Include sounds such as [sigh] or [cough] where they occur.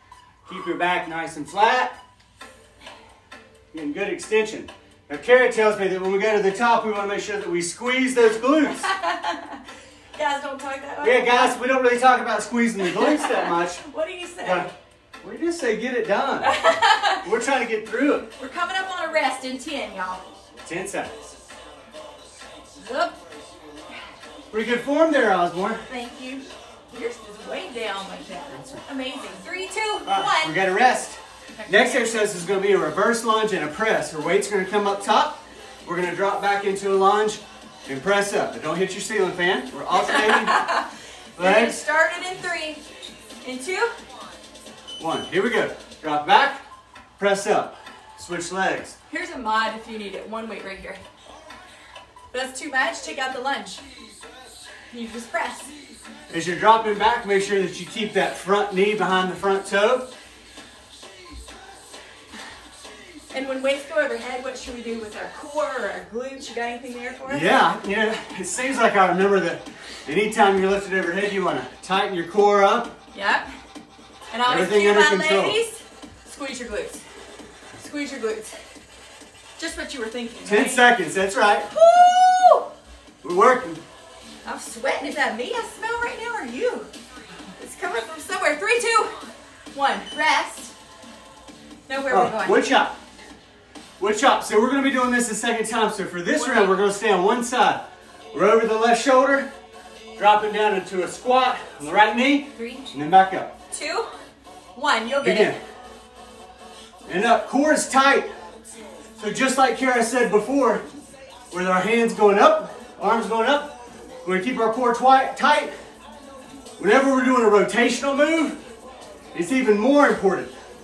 Keep your back nice and flat. Getting good extension. Now, Kara tells me that when we go to the top, we want to make sure that we squeeze those glutes. [laughs] Guys, don't talk that yeah, guys, we don't really talk about squeezing the glutes that much. [laughs] What do you say? But we just say get it done. [laughs] We're trying to get through it. We're coming up on a rest in 10, y'all. 10 seconds. Up. Pretty good form there, Osborne. Thank you. Yours is way down like that. Amazing. Three, two, right, we one. got to rest. Next exercise is going to be a reverse lunge and a press. Our weight's going to come up top. We're going to drop back into a lunge and press up. But don't hit your ceiling fan. We're alternating [laughs] legs. start it in three, in two. One. Here we go. Drop back, press up. Switch legs. Here's a mod if you need it. One weight right here. If that's too much, take out the lunge. You just press. As you're dropping back, make sure that you keep that front knee behind the front toe. And when weights go overhead, what should we do with our core or our glutes? You got anything there for us? Yeah, yeah. It seems like I remember that anytime you're lifted overhead, you want to tighten your core up. Yep. And always Everything under my control. ladies, squeeze your glutes. Squeeze your glutes. Just what you were thinking. 10 right? seconds, that's right. Woo! We're working. I'm sweating. Is that me I smell right now or you? It's coming from somewhere. Three, two, one. Rest. Know where we're Oh, going. wood chop. Wood chop. So we're going to be doing this the second time. So for this round, we're going to stay on one side. We're over the left shoulder, dropping down into a squat on the right knee, Three, and then back up. two, one. You'll get Begin. it. And up. Core is tight. So just like Kara said before, with our hands going up, arms going up, we're going to keep our core tight. Whenever we're doing a rotational move, it's even more important